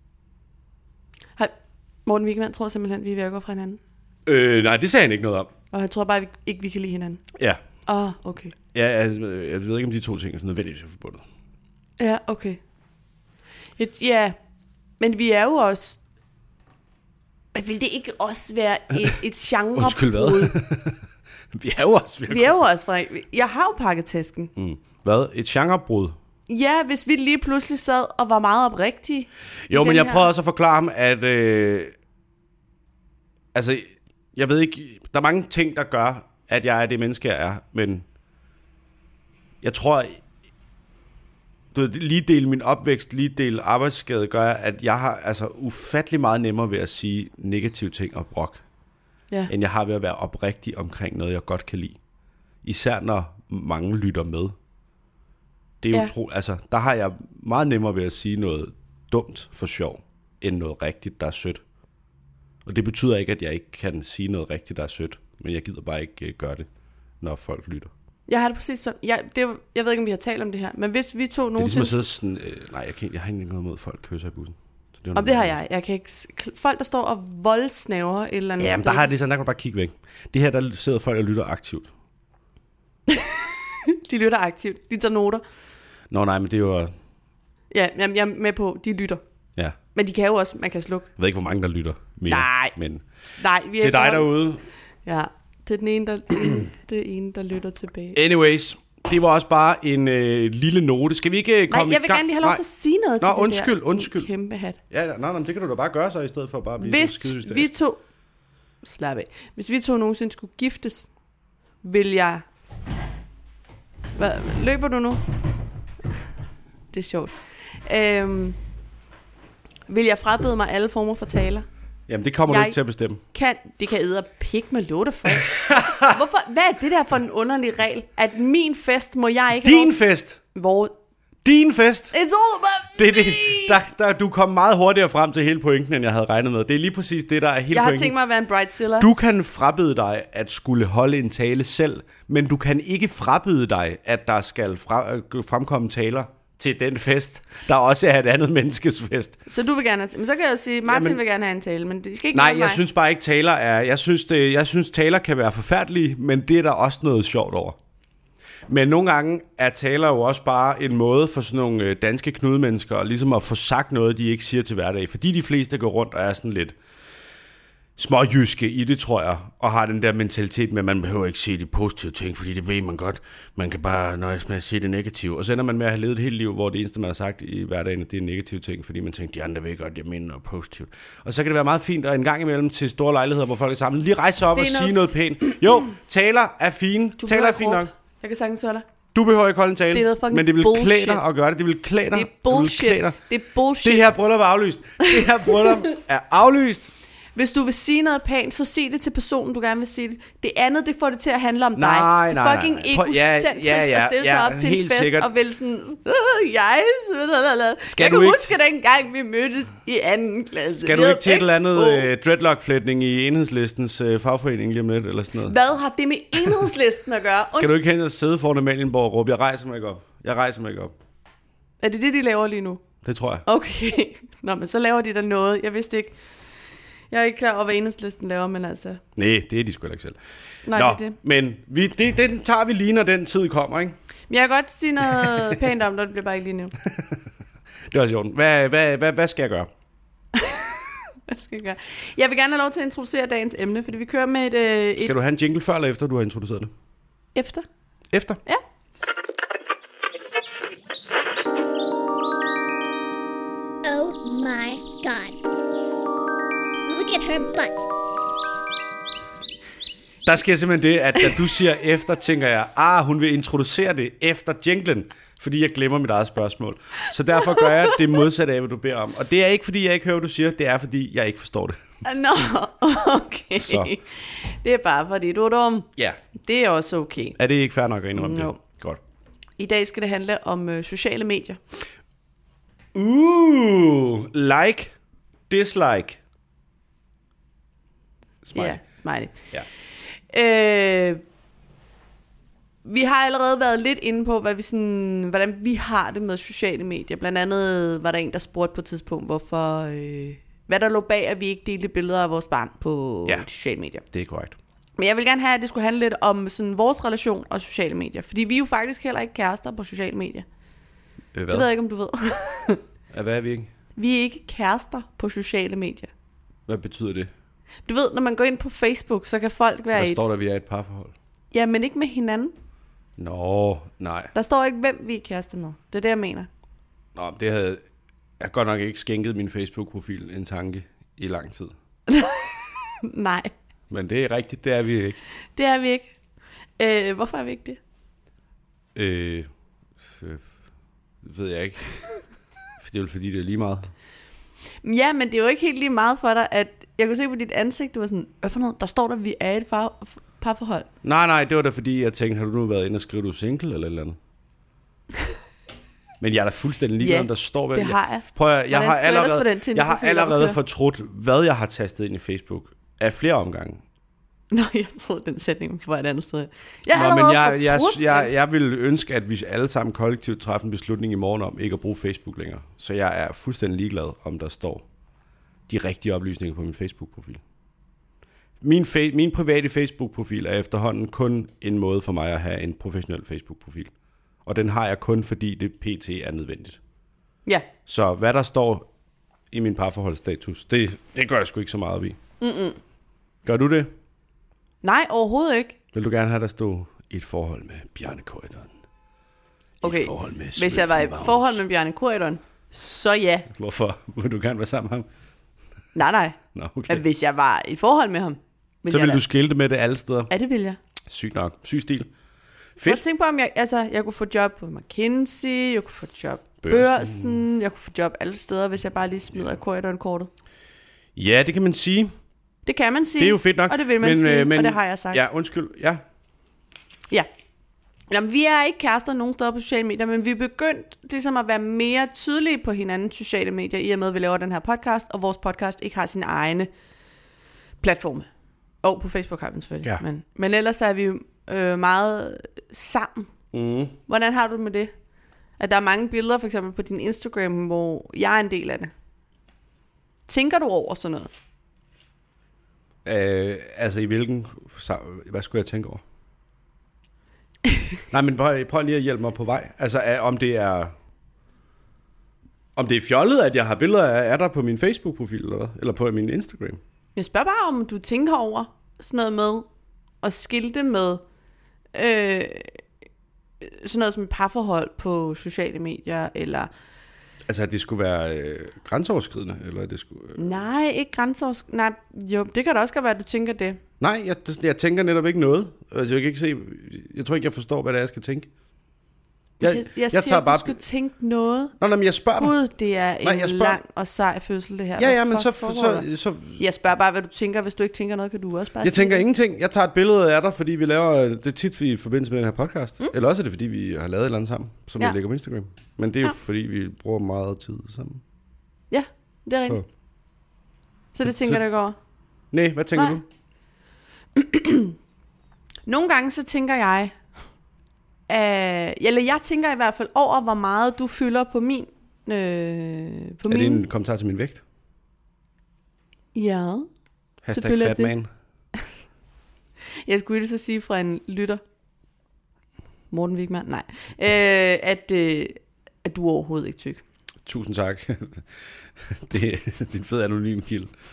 Hej. Morten Wigman tror simpelthen, vi er ved at gå fra hinanden. Øh, nej, det sagde han ikke noget om. Og han tror bare vi, ikke, vi kan lide hinanden. Ja, Åh, oh, okay. Ja, jeg, jeg ved ikke, om de to ting er sådan nødvendigvis er forbundet. Ja, okay. Et, ja, men vi er jo også... Men vil det ikke også være et, et genre Undskyld, hvad? Vi er jo også virkelig... Vi er jo også fra... Jeg har jo pakket tasken. Mm. Hvad? Et genrebrud? Ja, hvis vi lige pludselig sad og var meget oprigtige. Jo, den men jeg her- prøver også at forklare ham, at... Øh, altså, jeg ved ikke... Der er mange ting, der gør, at jeg er det menneske, jeg er, men... Jeg tror... Du ved, lige del min opvækst, lige del arbejdsskade, gør, at jeg har altså ufattelig meget nemmere ved at sige negative ting og brok. Ja. end jeg har ved at være oprigtig omkring noget, jeg godt kan lide. Især når mange lytter med. Det er Ja. ja. utroligt. Altså, der har jeg meget nemmere ved at sige noget dumt for sjov, end noget rigtigt, der er sødt. Og det betyder ikke, at jeg ikke kan sige noget rigtigt, der er sødt, men jeg gider bare ikke øh, gøre det, når folk lytter. Det Jeg har det præcis sådan. Jeg, det, er jo- jeg ved ikke, om vi har talt om det her, men hvis vi to er ligesom nogensinde... at sidde sådan, øh, nej, jeg, kan, jeg har egentlig ikke noget imod, at folk kysser i bussen. Så er jo Om det noget har andet. jeg. Jeg kan ikke... s- kl- Folk, der står og voldsnaver et eller andet Jamen, der sted. har jeg det sådan, der kan man bare kigge væk. Det her, der sidder folk og lytter aktivt. De lytter aktivt. De tager noter. Nå nej, men det er jo, Ja, jamen, jeg er med på, de lytter. ja, Men de kan jo også, man kan slukke. Jeg ved ikke, hvor mange der lytter mere. Nej. Men Nej, vi er til dig efterhånden- derude. Ja, det er den ene, der, det er ene, der lytter tilbage. Anyways, det var også bare en øh, lille note. Skal vi ikke øh, Nej, komme jeg vil i gang? gerne lige have lov til at sige noget Nå, til det undskyld, der, din undskyld. kæmpe hat. Ja, nej, nej, men det kan du da bare gøre så, i stedet for bare at blive Hvis skide vi to... Slap af. Hvis vi to nogensinde skulle giftes, vil jeg... Hvad, løber du nu? Det er sjovt. Øhm, vil jeg frabede mig alle former for taler? Jamen, det kommer jeg... Jeg- du ikke til at bestemme. Kan, det kan æde pik med låte for. Hvorfor, hvad er det der for en underlig regel? At min fest må jeg ikke have Din lov- fest! Hvor... Din fest! It's all about Det, er det, der, der, du kom meget hurtigere frem til hele pointen, end jeg havde regnet med. Det er lige præcis det, der er hele Jeg har pointen. tænkt mig at være en bridezilla. Du kan frabede dig at skulle holde en tale selv, men du kan ikke frabede dig, at der skal fra, øh, fremkomme taler til den fest, der også er et andet menneskes fest. Så du vil gerne have Men så kan jeg jo sige, Martin Jamen, Jamen- vil gerne have en tale, men det skal ikke Nej, være mig. jeg synes bare ikke, taler er... Jeg synes, det, jeg synes, taler kan være forfærdelige, men det er der også noget sjovt over. Men nogle gange er taler jo også bare en måde for sådan nogle øh, danske knudemennesker ligesom at få sagt noget, de ikke siger til hverdag. Fordi de fleste går rundt og er sådan lidt småjyske i det, tror jeg, og har den der mentalitet med, at man behøver ikke sige de positive ting, fordi det ved man godt. Man kan bare nøjes med at sige det negative. Og så ender man med at have levet et helt liv, hvor det eneste, man har sagt i hverdagen, det er negative ting, fordi man tænker, de andre ved godt, jeg mener noget positivt. Og så kan det være meget fint, at en gang imellem til store lejligheder, hvor folk er sammen, lige rejse sig op Det og er noget- sige noget pænt. Jo, taler er fine. du taler behøver er ikke fint nok. råbe. Jeg kan sagtens høre dig. Du behøver ikke holde en tale, Det er noget fucking men det vil klæde bullshit. dig at gøre det. Det vil klæde dig. Det er Det, vil bullshit. klæde dig. Det er bullshit. det her bryllup er aflyst. Det her bryllup er aflyst. Hvis du vil sige noget pænt, så sig det til personen, du gerne vil sige det. Det andet, det får det til at handle om dig. Nej, Det er nej, fucking nej. Prøv- egocentrisk ja, ja, ja, at stille sig ja, op til en helt fest sikkert. sikkert. og vil sådan... "Øh, Jeg, Skal jeg du kan ikke- huske dengang, vi mødtes i anden klasse. Skal Vi du havde ikke til et eller andet expo." øh, dreadlock-flætning i enhedslistens øh, fagforening lige om lidt, eller sådan noget? Hvad har det med enhedslisten at gøre? Skal du ikke hen og sidde foran Amalienborg og råbe, jeg rejser mig ikke op. Jeg rejser mig ikke op. Er det det, de laver lige nu? Det tror jeg. Okay. Nå, men så laver de da noget. Jeg vidste ikke... Jeg er ikke klar over, hvad enhedslisten laver, men altså... Nej, det er de sgu heller ikke selv. Nej, Nå, det er det. men vi, det, den tager vi lige, når den tid kommer, ikke? Men jeg kan godt sige noget pænt om det, det bliver bare ikke lige nu. Det er også i orden. Hvad, hvad, hvad, hvad skal jeg gøre? Hvad skal jeg gøre? Jeg vil gerne have lov til at introducere dagens emne, fordi vi kører med et, øh, et Skal du have en jingle før eller efter, du har introduceret det? efter. Efter? Ja. Oh my god. Look at her butt. Der sker simpelthen det, at da du siger efter, tænker jeg, ah, hun vil introducere det efter jinglen, fordi jeg glemmer mit eget spørgsmål. Så derfor gør jeg det modsatte af, hvad du beder om. Og det er ikke, fordi jeg ikke hører, hvad du siger, det er, fordi jeg ikke forstår det. Ah, Nå, okay. Så. Det er bare fordi, du er dum. Ja. Det er også okay. Er det ikke fair nok at indrømme Jo. det? Godt. I dag skal det handle om øh, sociale medier. Uh, like, dislike. Smiley. Ja, smiley. Ja. Øh, vi har allerede været lidt inde på, hvad vi sådan, hvordan vi har det med sociale medier. Blandt andet var der en, der spurgte på et tidspunkt, hvorfor, øh, hvad der lå bag, at vi ikke delte billeder af vores barn på Ja. ja. sociale medier. Det er korrekt. Øh, Men jeg vil gerne have, at det skulle handle lidt om sådan, vores relation og sociale medier. Fordi vi er jo faktisk heller ikke kærester på sociale medier. Det Øh, ved jeg ikke, om du ved. Ja, Hvad er vi ikke? vi er ikke kærester på sociale medier. Hvad betyder det? Du ved, når man går ind på Facebook, så kan folk være i Hvad et... står der, vi er i et parforhold? Ja, men ikke med hinanden. Nå, nej. Der står ikke, hvem vi er kærester med. Det er det, jeg mener. Nå, men det havde jeg godt nok ikke skænket min Facebook-profil en tanke i lang tid. Nej, Men det er rigtigt, det er vi ikke. det er vi ikke. Øh, hvorfor er vi ikke det? Øh, øh, ved jeg ikke. For Det er vel fordi, det er lige meget. Ja, men det er jo ikke helt lige meget for dig, at... Jeg kunne se på dit ansigt, du var sådan, hvad for noget? Der står der, vi er i et far- parforhold. Nej, nej, det var da fordi, jeg tænkte, har du nu været inde og skrive, du er single eller et eller andet? Men jeg er da fuldstændig ligeglad, Ja, om der står, hvad det har jeg. Prøv at, jeg Hvordan har skal jeg ellers få allerede, den til en jeg har profil op at allerede køre? fortrudt, hvad jeg har tastet ind i Facebook af flere omgange. Nå, jeg troede, den sætning var et andet sted. Jeg har Nå, men allerede jeg, jeg, fortrudt jeg, jeg ville ønske, at vi alle sammen kollektivt træffer en beslutning i morgen om ikke at bruge Facebook længere. Så jeg er fuldstændig ligeglad, om der står de rigtige oplysninger på min Facebook-profil. Min, fa- min private Facebook-profil er efterhånden kun en måde for mig at have en professionel Facebook-profil. Og den har jeg kun, fordi det pt. er nødvendigt. den. Ja, Så hvad der står i min parforholdsstatus, det, det gør jeg sgu ikke så meget op i. Mm-mm. Gør du det? nej, overhovedet ikke. Vil du gerne have, der stod i et forhold med Bjarne Korydon? Okay, forhold med hvis Svend jeg var i Forvaus. forhold med Bjarne Corydon, så ja. Hvorfor? Vil du gerne være sammen med ham? Nej, nej. Nå, Men okay. hvis jeg var i forhold med ham, ville Så jeg vil da- du skilte med det alle steder. Ja, det vil jeg. Sygt nok. Syg stil. Fedt. Fedt. Jeg tænkte på, om jeg, altså, jeg kunne få job på McKinsey, jeg kunne få job på Børsen. børsen, jeg kunne få job alle steder, hvis jeg bare lige smider yeah. korridoren-kortet. Ja, det kan man sige. Det kan man sige. Det er jo fedt nok. øh, Og det vil man men, sige, øh, men, og det har jeg sagt. Ja, undskyld. Ja. ja. Jamen, vi er ikke kærester nogen steder på sociale medier, men vi er begyndt ligesom at være mere tydelige på hinanden sociale medier, i og med, at vi laver den her podcast, og vores podcast ikke har sin egne platforme. Og på Facebook har vi den selvfølgelig. Ja. Men, men ellers er vi jo, øh, meget sammen. Mm. Hvordan har du det med det? At der er mange billeder, for eksempel på din Instagram, hvor jeg er en del af det. Tænker du over sådan noget? Øh, altså i hvilken... forsa- Hvad skulle jeg tænke over? Nej, men prøv, prøv lige at hjælpe mig på vej. Altså er- om det er... Om det er fjollet, at jeg har billeder af af dig på min Facebook-profil, eller hvad? Eller på min Instagram? Jeg spørger bare, om du tænker over sådan noget med at skilte med øh, sådan noget som parforhold på sociale medier, eller Altså, at det skulle være øh, grænseoverskridende, eller at det skulle... Øh... nej, ikke grænseoverskridende. Nej, jo, det kan da også godt være, at du tænker det. Nej, jeg, det- jeg tænker netop ikke noget. Altså, jeg kan ikke se... Jeg tror ikke, jeg forstår, hvad det er, jeg skal tænke. Jeg, jeg, jeg, jeg siger, tager at bare... du skulle tænke noget. Nå, nej, men jeg spørger dig. Gud, det er en Nej, nej, jeg spørger- lang og sej fødsel, det her. Ja, Hvad ja, men fuck så, foregår der? så, så, Jeg spørger bare, hvad du tænker. Hvis du ikke tænker noget, kan du også bare Jeg sige tænker det. ingenting. Jeg tager et billede af dig, fordi vi laver det er tit i forbindelse med den her podcast. Mm. Eller også er det, fordi vi har lavet et eller andet sammen, som ja. Ja. vi lægger på Instagram. Men det er jo, Ja. fordi vi bruger meget tid sammen. Ja, det er rigtigt. Så. Så, så det tænker så- jeg, der går over. Nej, hvad tænker Nej. du? Nogle gange så tænker jeg, øh, eller jeg tænker i hvert fald over, hvor meget du fylder på min... Øh, på Er det min... en kommentar til min vægt? Ja. Hashtag Selvfølgelig er det fatman. Jeg skulle lige så sige fra en lytter, Morten Wigman, nej, øh, at, øh, at du er overhovedet ikke tyk. Tusind tak. det, er, det er en fed anonym kilde.